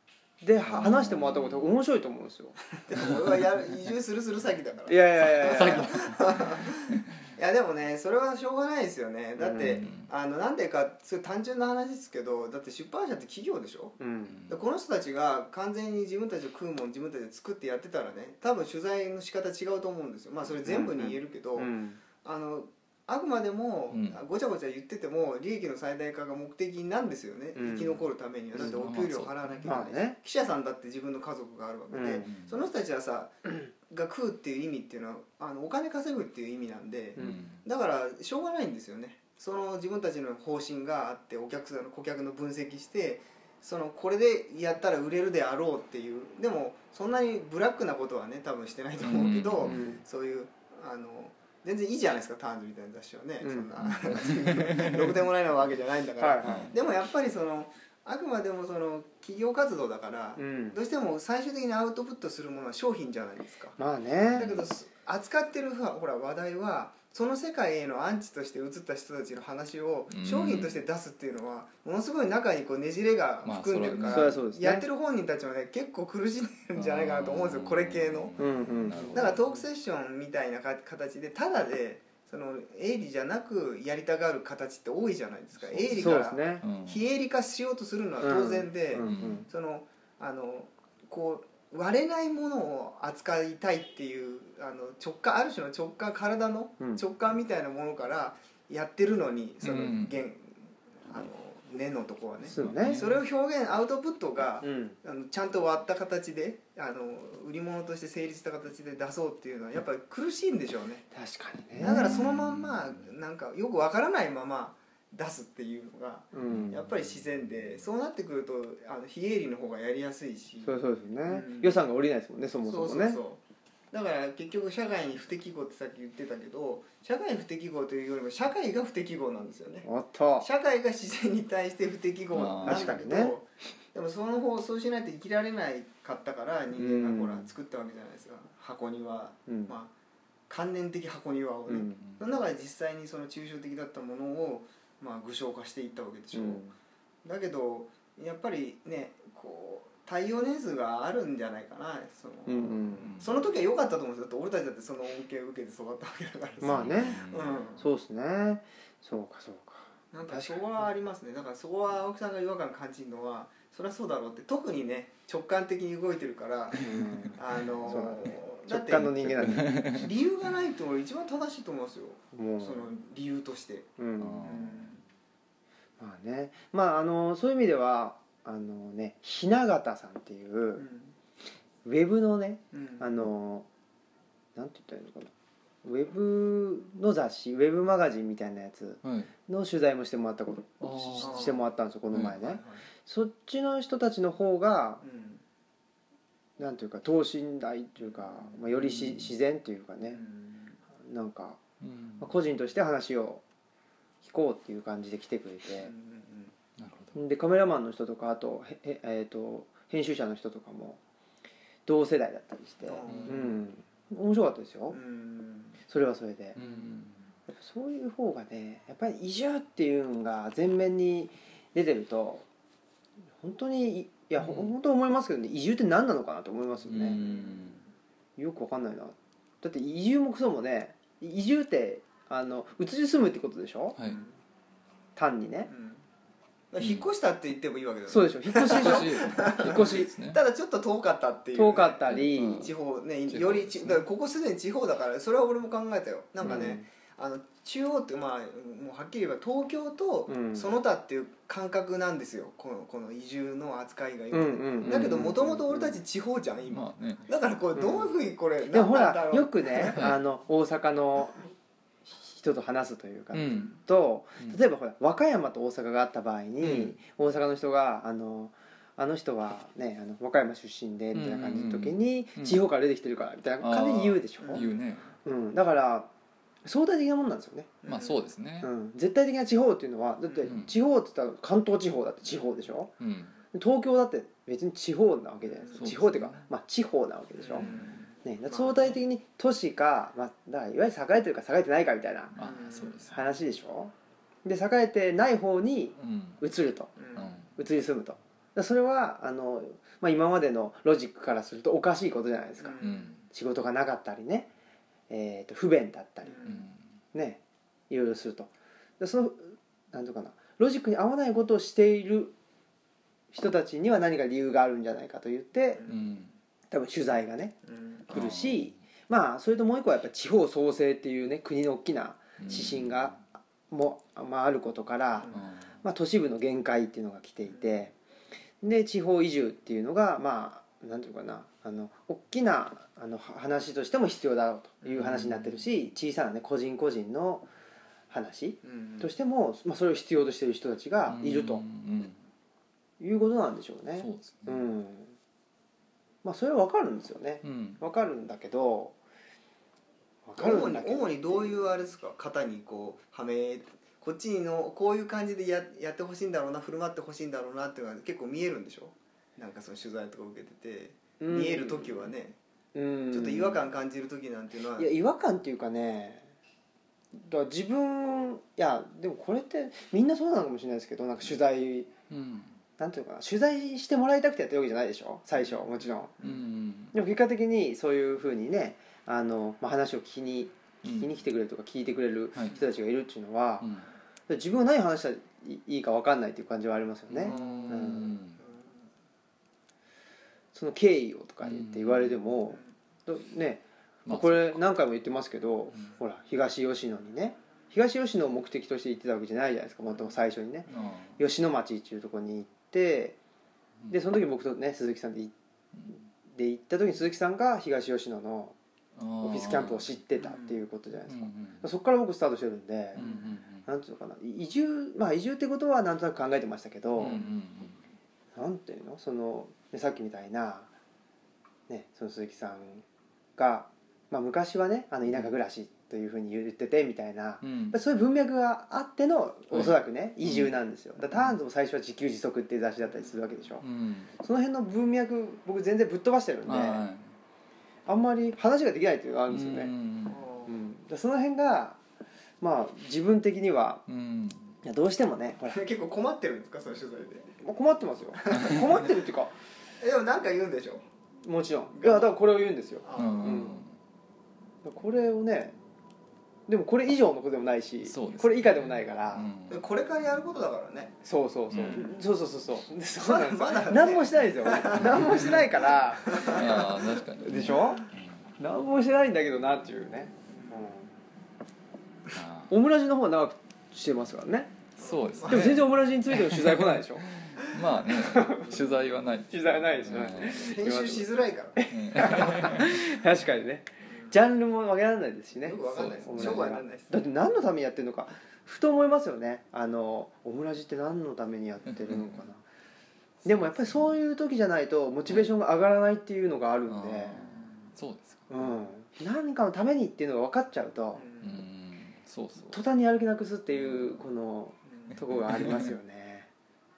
では話してもらったことが面白いと思うんですよ でも俺はやる移住するする詐欺だからいやいやい やいやいやでもねそれはしょうがないですよねだって、うんあのなんでかすごい単純な話ですけどだって出版社って企業でしょうんでこの人たちが完全に自分たちで食うもん自分たちで作ってやってたらね多分取材の仕方違うと思うんですよまあそれ全部に言えるけど、うんあのあくまでも、うんごちゃごちゃ言ってても利益の最大化が目的なんですよね、うん生き残るためにはだってお給料払わなきゃいけないし、まあね記者さんだって自分の家族があるわけで、うんその人たちはさが食うっていう意味っていうのはあのお金稼ぐっていう意味なんで、うんだからしょうがないんですよねその自分たちの方針があってお客さんの顧客の分析してそのこれでやったら売れるであろうっていうでもそんなにブラックなことはね多分してないと思うけど、うんうんそういうあの全然いいじゃないですかターンズみたいな雑誌はね、うんそんな ろくでもないのわけじゃないんだから、はいははいでもやっぱりそのあくまでもその企業活動だから、い、うん、どうしても最終的にアウトプットするものは商品じゃないですかまあだけねどす扱ってるほら話題はその世界へのアンチとして映った人たちの話をうん商品として出すっていうのはものすごい中にこうねじれが含んでるまから、あそれはそうですねやってる本人たちもね結構苦しんでるんじゃないかなと思うんですよこれ系の。うんうんなるほどだからトークセッションみたいなか形でただでその営利じゃなくやりたがる形って多いじゃないですか営利かそうですらねうん非営利化しようとするのは当然で、うんうんそのあのこう割れないものを扱いたいっていうあの直感ある種の直感体のうん直感みたいなものからやってるのにそのうん現、あの根のとこはねそうねそれを表現アウトプットが、うんあのちゃんと割った形であの売り物として成立した形で出そうっていうのはやっぱり苦しいんでしょうね確かにねだからそのまんまなんかよくわからないまま出すっていうのがうんやっぱり自然でそうなってくるとあの非営利の方がやりやすいしそうそうですね、うん予算が下りないですもんねそもそもねそうだから結局社会に不適合ってさっき言ってたけど社会不適合というよりも社会が不適合なんですよねおっと社会が自然に対して不適合なんだけど、あー確かにねでもその方そうしないと生きられないかったから人間がほらうん作ったわけじゃないですか箱庭、うん、まあ観念的箱庭をうね、んその中で実際にその抽象的だったものを、まあ、具象化していったわけでしうょ、んだけどやっぱりねこう対応年数があるんじゃないかなその,、うんうんその時は良かったと思うんですよだって俺たちだってその恩恵を受けて育ったわけだからさ、まあねうんそうですねそうかそうかなんかそこはありますねだからそこは青木さんが違和感感じるのはそりゃそうだろうって特にね直感的に動いてるから うんあのそうなんだねだ直って感の人間なんで 理由がないと俺一番正しいと思いますよ、もうその理由として、うんあまあねまああのそういう意味ではあのね雛形さんっていううんウェブのねうんあのなんて言ったらいいのかなウェブの雑誌ウェブマガジンみたいなやつはいの取材もしてもらったこあとーししてもらったんですよこの前ね、はいはいそっちの人たちの方がうんなんというか等身大というか、まあ、よりし、うん自然というかうねんなんかうんまあ個人として話を聞こうっていう感じで来てくれうんてうなんるほどでカメラマンの人とかあとへへ、えー、と編集者の人とかも同世代だったりして、う、うん面白かったですよ、うんそれはそれで、うんやっぱそういう方がねやっぱり移住っていうのが前面に出てると本当にいや、ほうん本当思いますけどね移住って何なのかなと思いますようね、んよくわかんないなだって移住もクソもね移住ってあの移り住むってことでしょはいう単にねんだから引っ越したって言ってもいいわけだよねそうでしょ引っ越しでし引ょっ越し引 っ越しですねただちょっと遠かったっていうね、遠かったり、うん地方ね地方よりですちねだからここすでに地方だからそれは俺も考えたよなんかね、あの中央ってまあもうはっきり言えば東京とうんその他っていう感覚なんですよこのこの移住の扱いが今、うんうんうんうんだけどもともと俺たち地方じゃん今、まあねだからこれどういうふうにこれ、でもほなんだらろうよくねはいあの大阪の人と話すというか、うんとうん例えばほら和歌山と大阪があった場合に、うん大阪の人があのあの人はねあの和歌山出身でみたいな感じの時に、うん地方から出てきてるからみたいな感じで言うでしょ、あー言うねうん、だから相対的なもんなんですよね、まあそうですねうん、絶対的な地方っていうのはだってうん地方って言ったら関東地方だって地方でしょうん東京だって別に地方なわけじゃないですかそうですね地方っていうか、まあ、地方なわけでしょ、ね、だから相対的に都市か、まあ、だからいわゆる栄えてるか栄えてないかみたいなあそうです話でしょで栄えてない方にうん移るとうんうん移り住むとだからそれはあの、まあ、今までのロジックからするとおかしいことじゃないですか、うんうん仕事がなかったりね、えー、と不便だったりうんねいろいろするとでそのなんとかなロジックに合わないことをしている人たちには何か理由があるんじゃないかと言ってうん多分取材がねうん来るしまあそれともう一個はやっぱ地方創生っていうね国の大きなうん指針がも、まあ、あることから、うんまあ、都市部の限界っていうのが来ていてで地方移住っていうのがまあなんていうかなあの大きなあのは話としても必要だろうという話になってるし小さなね個人個人の話うんとしても、まあ、それを必要としてる人たちがいるうとんいうことなんでしょううんねそ。うですうねんまあ、それは分かるんですよねうん分かるんだけど分かる主んにだけど主にどういうあれですか型にこうはめこっちのこういう感じでややってほしいんだろうな振る舞ってほしいんだろうなっていうのは結構見えるんでしょなんかその取材とか受けてうんて、見える時はねうんちょっと違和感感じる時なんていうのは、いや違和感っていうかねだから自分いやでもこれってみんなそうなのかもしれないですけどなんか取材うんなんていうのかな取材してもらいたくてやってるわけじゃないでしょ最初もちろんうんでも結果的にそういうふうにねあの、まあ、話を聞きに聞きに来てくれるとか聞いてくれるはい人たちがいるっていうのはう、ん自分が何話したらいいいか分かんないっていう感じはありますよね、うんうんその経緯をとか言って言われても、とねまあこれ何回も言ってますけど、うんほら東吉野にね東吉野を目的として行ってたわけじゃないじゃないですかもともと最初にねあ吉野町っていうところに行ってうんでその時僕とね鈴木さんで行で行った時に鈴木さんが東吉野のあオフィスキャンプを知ってたっていうことじゃないですか、うんそこから僕スタートしてるんで、うんうんなんていうのかな移住まあ移住ってことはなんとなく考えてましたけど、うんうんうんなんていうのその、ね、さっきみたいな、ね、その鈴木さんが、まあ、昔はねあの田舎暮らしというふうに言っててみたいな、やっうんうんぱりそういう文脈があってのいおそらくね、移住なんですよだからターンズも最初は「自給自足」っていう雑誌だったりするわけでしょ、うんその辺の文脈僕全然ぶっ飛ばしてるんで、はあんまり話ができないっていうのがあいるんですよね、ううんだからその辺がまあ自分的にはうんうんいやどうしてもねほらん結構困ってるんですかその取材もう困ってますよ困ってるっていうかででもなんか言うんでしょもちろんいやだからこれを言うんですよあうーんうんこれをねでもこれ以上のことでもないし、そうですねこれ以下でもないから、うんこれからやることだからねそうそうそう、うんそうそうそうそうでそうなんですよまだまだね何もしてないですよ俺何もしてないからいやー確かにでしょうん何もしてないんだけどなっていうね、あーオムラジの方は長くしてますからねそうですでも全ね然オムラジについての取材来ないでしょまあね取材はない取材ないでしょ、う編集しづらいか らんう ん確かにねジャンルも分けられないですしねよくわかんないですオムラジ商が売にならないですだって何のためにやってるのかふと思いますよねあのオムラジって何のためにやってるのかなでもやっぱりそういう時じゃないとモチベーションが上がらないっていうのがあるんあでー、そうですかうん、何かのためにっていうのが分かっちゃうとううんんそうそう途端にやる気なくすっていうこのうんとこがありますよね